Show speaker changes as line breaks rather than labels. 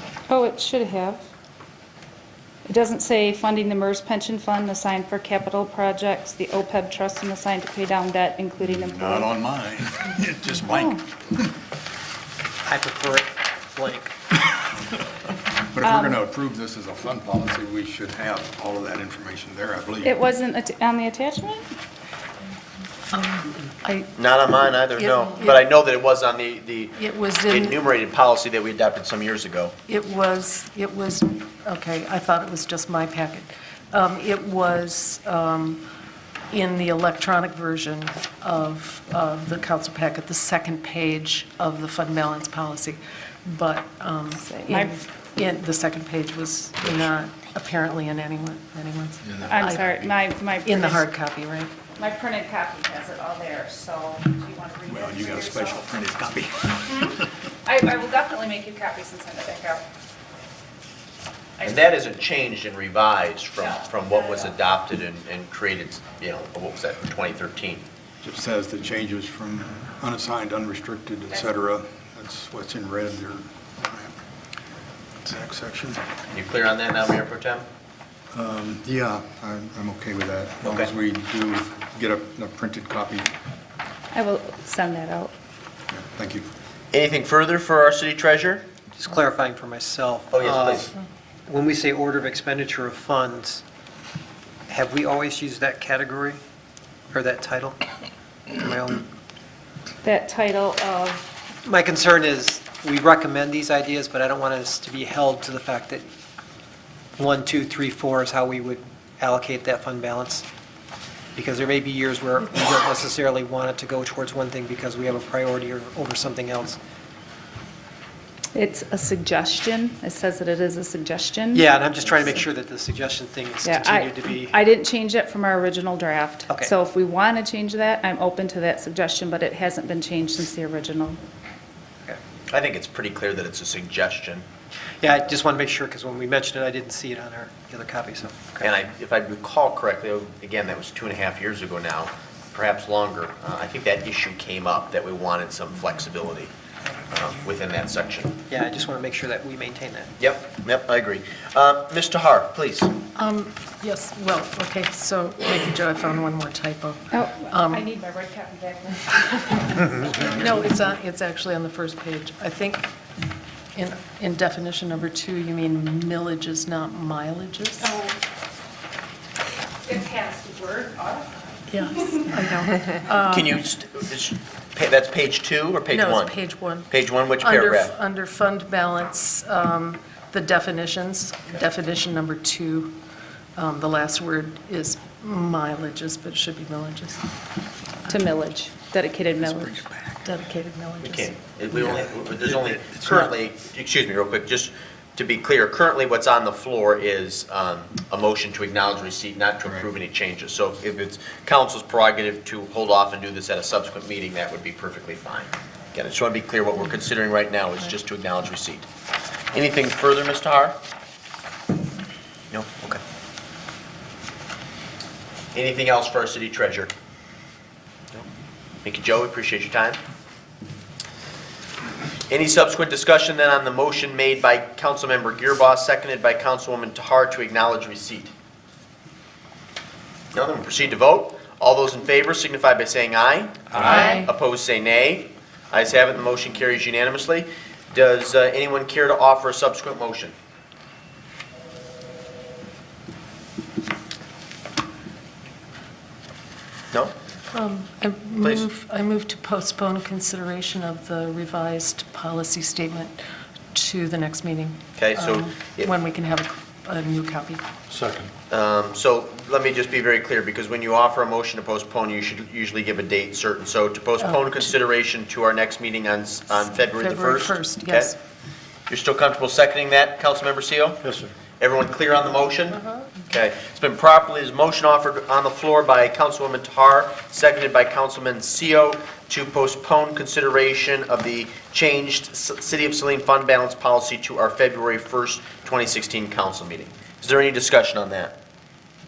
Oh, it should have. It doesn't say funding the MERS pension fund assigned for capital projects, the OPEB trust and assigned to pay down debt, including
Not
employee.
on mine, just blank.
I prefer it blank.
But if we're going to approve this as a fund policy, we should have all of that information there, I believe.
It wasn't at- on the attachment?
I,
Not on mine either, no.
Yeah,
But I
yeah.
know that it was on the, the
it was in,
enumerated policy that we adopted some years ago.
it was, it was, okay, I thought it was just my packet. Um, It was um, in the electronic version of, of the council packet, the second page of the fund balance policy, but um,
My-
in, in- the second page was not apparently in anyone, anyone's,
I'm sorry, my, my.
in the
printed-
hard copy, right?
My printed copy has it all there, so do you want to read it?
Well, you
for
got a
yourself?
special printed copy.
I, I will definitely make you copies and send it back out. I-
And that isn't changed and revised from,
No.
from what was adopted and, and created, you know, what was that, 2013?
Just says the changes from unassigned, unrestricted, et cetera. That's what's in red there. Next section.
You clear on that now, Mayor Pro Tem?
Yeah, I'm, I'm okay with that. As long
Okay.
as we do get a a printed copy.
I will send that out.
Yeah, Thank you.
Anything further for our city treasurer?
Just clarifying for myself.
Oh, yes,
uh,
please.
When we say order of expenditure of funds, have we always used that category or that title? My own-
That title of,
My concern is, we recommend these ideas, but I don't want us to be held to the fact that one, two, three, four is how we would allocate that fund balance. Because there may be years where we don't necessarily want it to go towards one thing because we have a priority or- over something else.
it's a suggestion. It says that it is a suggestion.
Yeah, and I'm just trying to make sure that the suggestion thing is
Yeah, I-
continued to be.
I didn't change it from our original draft.
Okay.
So if we want to change that, I'm open to that suggestion, but it hasn't been changed since the original.
Okay.
I think it's pretty clear that it's a suggestion.
Yeah, I just want to make sure, because when we mentioned it, I didn't see it on our, the other copy, so.
And I, if I recall correctly, oh, again, that was two and a half years ago now, perhaps longer. uh, I think that issue came up, that we wanted some flexibility uh, within that section.
Yeah, I just want to make sure that we maintain that.
Yep, yep, I agree. Uh, Ms. Tahar, please.
Um, Yes, well, okay, so, thank you, Joe, I found one more typo.
Oh,
Um,
I need my red cap and back.
No, it's on, it's actually on the first page. I think in, in definition number two, you mean millages, not mileages?
It has word,
Yes, I
Can you, st- is- pa- that's page two or page
know.
one?
No, it's page one.
Page one, which
Under-
paragraph?
Under fund balance, um, the definitions, definition number two, um, the last word is mileages, but it should be millages,
To millage, dedicated millage.
dedicated millages.
We can't, it- we only, there's only currently, excuse me real quick, just to be clear, currently what's on the floor is um, a motion to acknowledge receipt, not to approve any changes. So if it's council's prerogative to hold off and do this at a subsequent meeting, that would be perfectly fine. Again, I just want to be clear, what we're considering right now is just to acknowledge receipt. Anything further, Ms. Tahar? No, okay. Anything else for our city treasurer? No. Thank you, Joe, We appreciate your time. Any subsequent discussion then on the motion made by Councilmember Gearboss, seconded by Councilwoman Tahar to acknowledge receipt? Now then, we proceed to vote. All those in favor signify by saying aye.
Aye.
Opposed, say nay. Ayes have it, the motion carries unanimously. Does uh, anyone care to offer a subsequent motion? No?
I
Please.
move, I move to postpone consideration of the revised policy statement to the next meeting.
Okay, so
um,
if-
When we can have a a new copy.
Um, So let me just be very clear, because when you offer a motion to postpone, you should usually give a date certain. So to postpone consideration to our next meeting on, s- on February the 1st?
Oh. February 1st, yes.
okay? You're still comfortable seconding that, Councilmember Seal? Yes, sir. Everyone clear on the motion?
Uh-huh.
Okay. It's been properly, is motion offered on the floor by Councilwoman Tahar, seconded by Councilman Seal, to postpone consideration of the changed S- City of Saline fund balance policy to our February 1st, 2016 council meeting. Is there any discussion on that?